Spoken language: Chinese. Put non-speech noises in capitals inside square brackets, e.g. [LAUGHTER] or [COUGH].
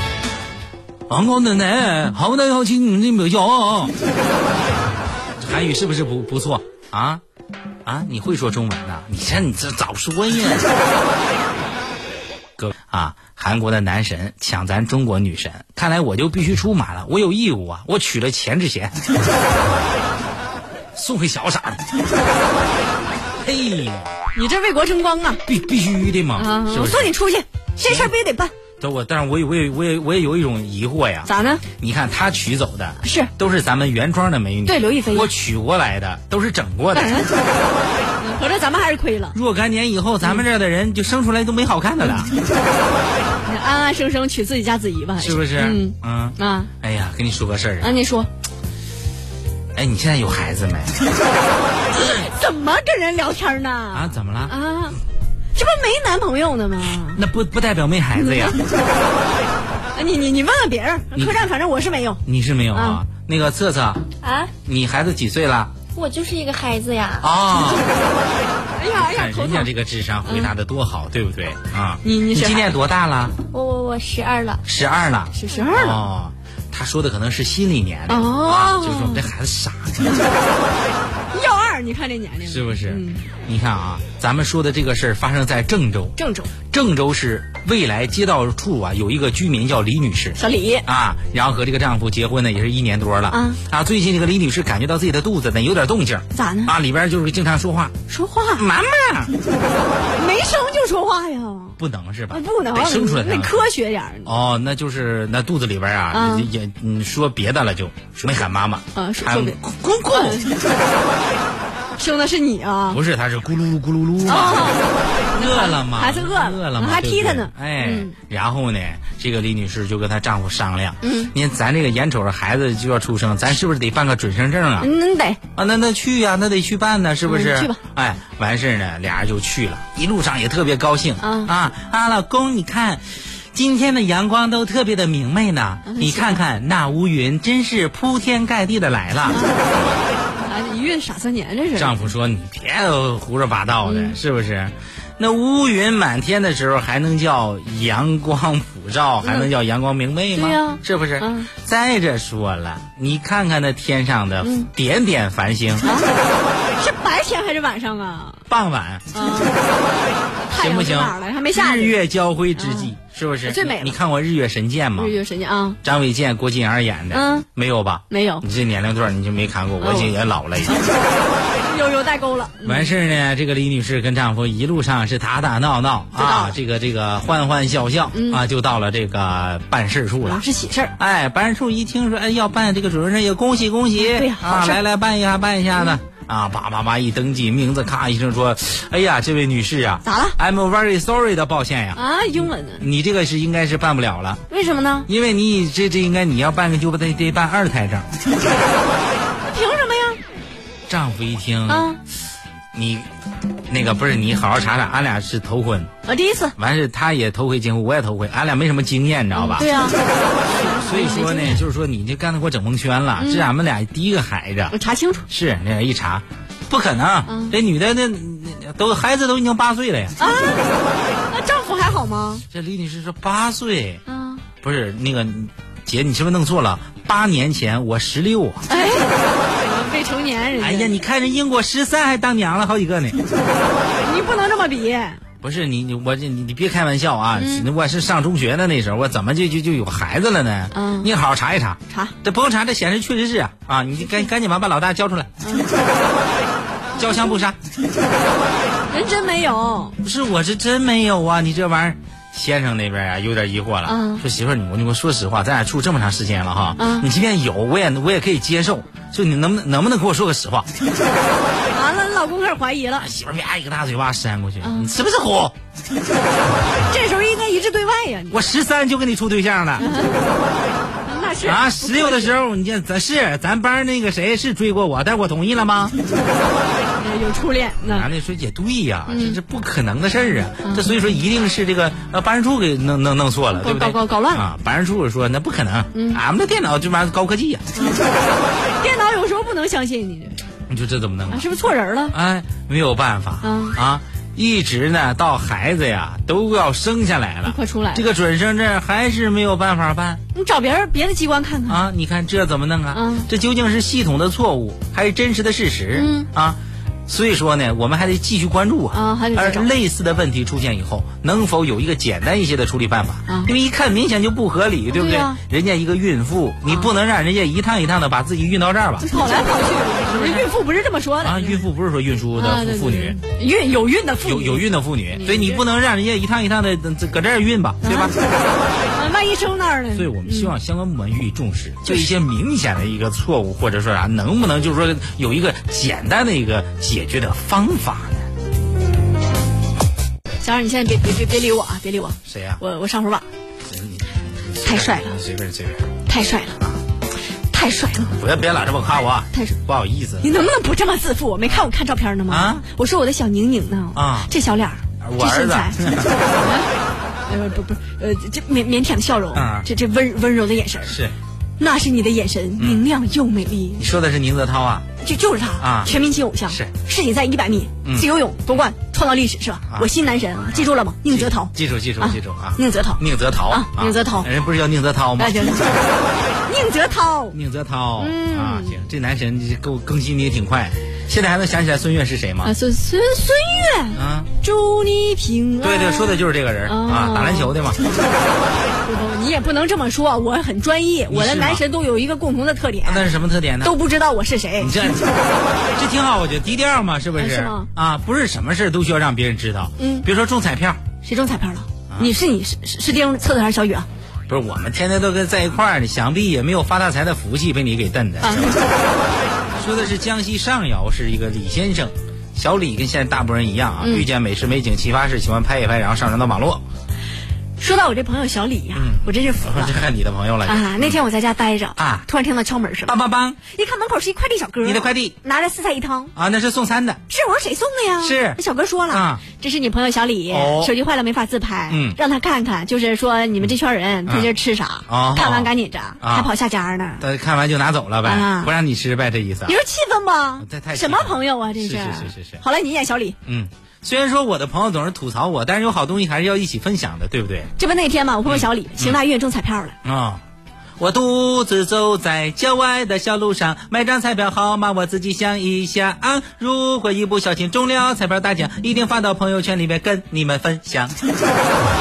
王高奶奶，好的好亲，你没有？韩语是不是不不错啊？啊，你会说中文呐、你这你这早说呀！各位啊，韩国的男神抢咱中国女神，看来我就必须出马了，我有义务啊！我娶了钱志贤，送给小傻子。 [LAUGHS] 嘿，你这为国争光啊！必必须的嘛，啊，是我不是送？你出去，这事儿必须得办。但我但是我有我有我也我也有一种疑惑呀，咋呢？你看他娶走的是都是咱们原装的美女，对刘亦菲我娶过来的都是整过的 [LAUGHS] 当。然，合着咱们还是亏了。若干年以后，咱们这儿的人就生出来都没好看的了，嗯安安啊生生娶自己家子怡吧，还 [LAUGHS] 是不是？嗯嗯啊哎呀，跟你说个事儿啊！啊，你说哎，你现在有孩子没？怎么跟人聊天呢？啊，怎么了？啊，这不没男朋友呢吗？那不不代表没孩子呀，嗯啊你你你问问别人，你客栈反正我是没有你是没有啊啊？那个策策，啊，你孩子几岁了？我就是一个孩子呀。 [LAUGHS] 啊，哎呀哎呀看，头人家疼！嗯这个智商回答的多好，对不对啊？你你你是今年多大了？我我我十二了，十二了。是十二了，哦，他说的可能是心理年龄，哦啊就是我们这孩子傻，幺二，你看这年龄是不是？嗯你看啊，咱们说的这个事儿发生在郑州，郑州郑州市未来街道处啊有一个居民叫李女士。小李啊，然后和这个丈夫结婚呢，也是一年多了。啊最近这个李女士感觉到自己的肚子呢有点动静，咋呢啊啊，里边就是经常说话，说话妈妈，没生就说话呀？不能是吧哎？不能得，生出来啊才得能科学点儿。哦，那就是那肚子里边啊，啊也也嗯说别的了就，没喊妈妈，啊说喊说别咕咕咕，哦 [LAUGHS] 生的是你啊？不是，他是咕噜噜咕噜噜嘛，哦，饿了吗？孩子饿了饿了吗？还踢他呢对不对哎嗯，然后呢，这个李女士就跟她丈夫商量，嗯，你看咱这个眼瞅着孩子就要出生，咱是不是得办个准生证啊？嗯，得啊，那那去呀、那得去办呢，是不是？嗯去吧。哎，完事儿呢，俩人就去了，一路上也特别高兴。啊啊啊，老公，你看。今天的阳光都特别的明媚呢，嗯你看看那乌云真是铺天盖地的来嗯了。啊，一孕傻三年，这是丈夫说：“你别胡说八道的，嗯是不是？那乌云满天的时候还能叫阳光普照，还能叫阳光明媚嗯吗？对呀是不是？嗯再者说了，你看看那天上的嗯点点繁星，啊是白天还是晚上啊？傍晚啊，太行阳不在行？哪儿了？还没下日去。月交辉之际，是不是嗯最美了你看过《日月神剑》吗日？月神剑啊，张卫健、郭晋安演的，嗯，没有吧？没有你这年龄段你就没看过，我哦这也老了已 [LAUGHS] 经。嗯有有代沟了。嗯完事儿呢，这个李女士跟丈夫一路上是打打闹闹嗯知道啊了，嗯这个这个欢欢笑笑啊，就到了这个办事处啊了。是喜事儿，哎，办事处一听说哎要办这个准生证，也恭喜恭喜，嗯对呀啊，好事儿嗯来来办一下办一下的。啊，叭叭叭一登记名字，咔一声说：“哎呀，这位女士啊，咋了？I'm very sorry 的，抱歉呀，啊，英文呢？你这个是应该是办不了了，为什么呢？因为你这这应该你要办个就不得得办二胎证。那凭什么呀？丈夫一听，啊，你那个不是你好好查查，俺俩是头婚，我啊第一次。完事他也头回结婚，我也头回，俺俩没什么经验，你知道吧？对啊，嗯所以说呢，就是说你这刚才给我整蒙圈了，这是俺们俩第一个孩子我，查清楚是那一查，不可能，嗯这女的那那都孩子都已经八岁了呀。啊。那丈夫还好吗？这李女士说八岁，啊，不是那个姐，你是不是弄错了？八年前我十六啊。哎，未成年人家。哎呀，你看人英国十三还当娘了好几个呢。你不能这么比。不是你你我这你你别开玩笑啊！我是上中学的那时候，我怎么就就就有孩子了呢？嗯你好好查一查。查。这不用查，这显示确实是啊啊！你赶赶紧把把老大交出来， [LAUGHS] 交相不杀。人真没有，不是我是真没有啊！你这玩意儿，先生那边啊有点疑惑了，嗯说媳妇儿，你我你我说实话，咱俩处这么长时间了哈，嗯你即便有，我也我也可以接受，就你能不能能不能给我说个实话？完了，老公开始怀疑了。媳妇儿啪一个大嘴巴扇过去，你是不是虎？这时候应该一致对外呀，你我十三就跟你处对象了。 [LAUGHS] 那是啊，十六的时候，你这咱是咱班那个谁是追过我，但我同意了吗？呃有初恋那男的说也对呀，嗯这这不可能的事儿啊！这所以说一定是这个呃办事处给弄弄弄错了，搞对不搞对？搞搞乱嗯了啊！办事处说那不可能，俺们的电脑这玩意儿高科技呀，哎电脑有时候不能相信你，你说这怎么弄啊啊？是不是错人了？哎，没有办法嗯啊！一直呢到孩子呀都要生下来了，快出来了啊这个准生证还是没有办法办你找别人别的机关看看。啊！你看这怎么弄啊？嗯这究竟是系统的错误还是真实的事实？嗯啊，所以说呢，我们还得继续关注啊。啊还得再而找类似的问题出现以后，能否有一个简单一些的处理办法？啊因为一看明显就不合理，对不对？对啊人家一个孕妇，你不能让人家一趟一趟的把自己运到这儿吧？跑来跑去，人孕妇不是这么说的啊，孕妇不是说运输啊的对妇妇女。对对孕有孕的妇女有有孕的妇女，你所以你这不能让人家一趟一趟的搁这儿运吧，对吧？啊万一生那儿呢？所以我们希望相关部门予以重视，就一些明显的一个错误或者说啥，能不能就是说有一个简单的一个解决的方法呢？小冉，你现在别别别别理我啊，别理我，谁呀、我我上会儿网，你太帅了，随便随便，太帅了，太帅了。不要别老这么夸我啊，太帅不好意思你能不能不这么自负？我没看我看照片呢吗？啊，我说我的小宁宁呢？啊这小脸儿，我这身材 [LAUGHS] 儿， [LAUGHS] 呃不不呃这腼腼腆的笑容，啊这这温温柔的眼神儿，是那是你的眼神，嗯明亮又美丽，你说的是宁泽涛啊？就就是他啊全民级偶像是嗯世锦赛一百米自由泳夺冠，创造历史是吧啊？我新男神，记住了吗？宁泽涛，记住记住啊记住啊，宁泽涛宁泽涛啊宁泽涛人不是叫宁泽涛吗哎？就是 [LAUGHS] 宁泽涛，宁泽涛、嗯啊，行，这男神这够更新的也挺快。现在还能想起来孙悦是谁吗？啊孙孙孙悦，啊，祝你平安。对对，说的就是这个人、哦啊，打篮球的嘛。不不，哦你也不能这么说，我很专一，我的是吗男神都有一个共同的特点，那是什么特点呢？都不知道我是谁你。这这挺好，我觉得低调嘛，是不是？哎是吗啊，不是什么事儿都需要让别人知道。嗯比如说中彩票，谁中彩票了？啊你是你是是是丁测测还是小雨啊？不是我们天天都跟在一块儿，你想必也没有发大财的福气被你给蹬的。啊， [LAUGHS] 说的是江西上饶是一个李先生，小李跟现在大部分人一样嗯啊，遇见美食美景奇葩事，喜欢拍一拍，然后上传到网络。说到我这朋友小李呀、我真是服嗯我了这看你的朋友了， [LAUGHS] 啊！那天我在家待着啊突然听到敲门声，梆梆梆一看门口是一快递小哥，你的快递拿着四菜一汤。啊，那是送餐的。是我说谁送的呀？是那小哥说了，啊这是你朋友小李，哦手机坏了没法自拍，嗯让他看看，就是说你们这圈人在这吃啥，哦看完赶紧着，啊还跑下家呢。呃，看完就拿走了呗，啊不让你吃呗，这意思啊你。说气愤吧这太，气什愤么朋友啊，这是是是是是好了，你演小李，嗯，虽然说我的朋友总是吐槽我，但是有好东西还是要一起分享的，对不对？这不那天嘛，我朋友小李邢大运中彩票了，啊、我独自走在郊外的小路上，买张彩票号码我自己想一下啊。如果一不小心中了彩票大奖，一定发到朋友圈里面跟你们分享。唱